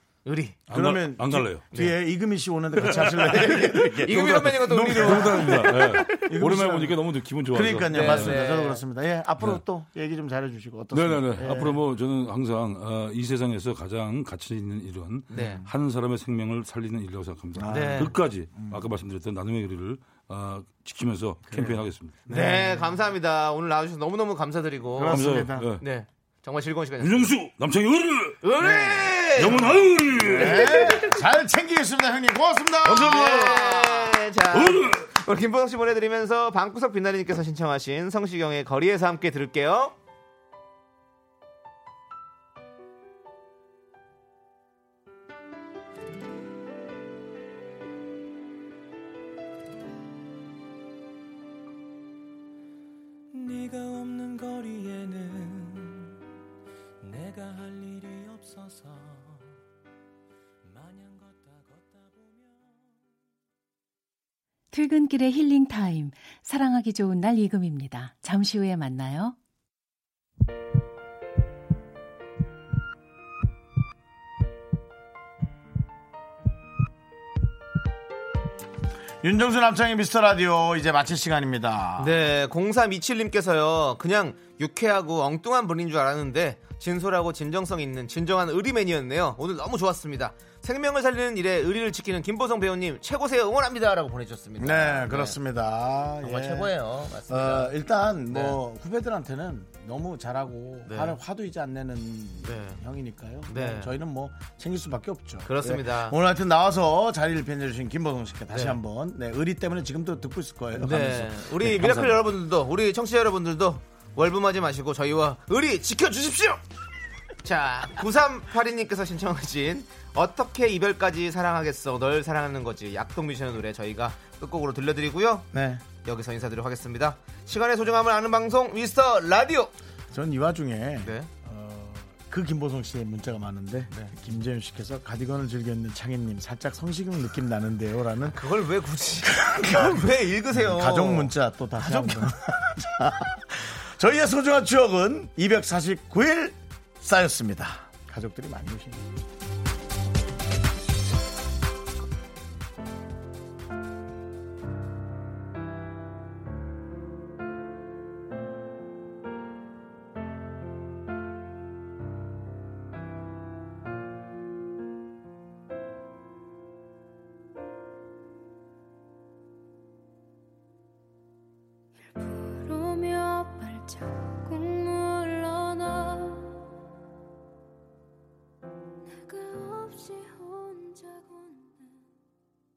의리. 안 그러면 갈- 안 갈래요. 네. 뒤, 에 이금희 씨 오는데 같이 하실래요? 이금희 선배님과 또 의리로. 농담입니다. 예. 이금희 오랜만에 씨랑- 보니까 너무 기분 좋아서. 그러니까요, 네, 맞습니다. 네. 저도 그렇습니다. 예, 앞으로 또 얘기 좀 잘해주시고 어떻습니까? 네네네. 예. 앞으로 뭐 저는 항상 아, 이 세상에서 가장 가치 있는 일은 네. 한 사람의 생명을 살리는 일이라고 아, 생각합니다. 네. 끝까지 음. 아까 말씀드렸던 나눔의 의리를 아, 지키면서 캠페인하겠습니다. 네, 감사합니다. 오늘 나와주셔서 너무너무 감사드리고. 그렇습니다. 감사합니다. 예. 네. 정말 즐거운 시간이었습니다. 윤정수 남창의 의리 음. 의리! 영원한 의리 네, 잘 챙기겠습니다, 형님. 고맙습니다. 예. 네, 자. 음. 오늘 김보성 씨 보내드리면서 방구석 빛나리님께서 신청하신 성시경의 거리에서 함께 들을게요. 네가 없는 거리에는 내가 할 일이 없어서 마냥 걷다 걷다 보면 퇴근길의 힐링 타임. 사랑하기 좋은 날 이금입니다. 잠시 후에 만나요. 윤정수 남창의 미스터 라디오 이제 마칠 시간입니다. 네, 0327님께서요. 그냥 유쾌하고 엉뚱한 분인 줄 알았는데 진솔하고 진정성 있는 진정한 의리맨이었네요. 오늘 너무 좋았습니다. 생명을 살리는 일에 의리를 지키는 김보성 배우님 최고세요. 응원합니다라고 보내주셨습니다. 네, 네, 그렇습니다. 정말 예. 최고예요. 맞습니다. 어, 일단 뭐 후배들한테는 너무 잘하고 네. 화를 화도 이제 안 내는 네. 형이니까요. 네. 뭐 저희는 뭐 챙길 수밖에 없죠. 그렇습니다. 예. 오늘 하여튼 나와서 자리를 변해주신 김보성 씨께 다시 네. 한번 네, 의리 때문에 지금도 듣고 있을 거예요. 네, 하면서. 우리 네, 미라클 감사합니다. 여러분들도 우리 청취자 여러분들도 월분하지 마시고 저희와 의리 지켜주십시오. 자, 9382님께서 신청하신 어떻게 이별까지 사랑하겠어 널 사랑하는 거지 약동뮤지션의 노래 저희가 끝곡으로 들려드리고요. 네. 여기서 인사드리도록 하겠습니다. 시간의 소중함을 아는 방송 미스터 라디오. 전 이 와중에 네. 어, 그 김보성 씨의 문자가 많은데 김재윤 씨께서 가디건을 즐겨 입는 창희님 살짝 성시경 느낌 나는데요라는 그걸 왜 굳이? 그걸 왜 읽으세요? 가족 문자 또 다시 한번. 자, 저희의 소중한 추억은 249일 쌓였습니다. 가족들이 많이 오시네요. 참.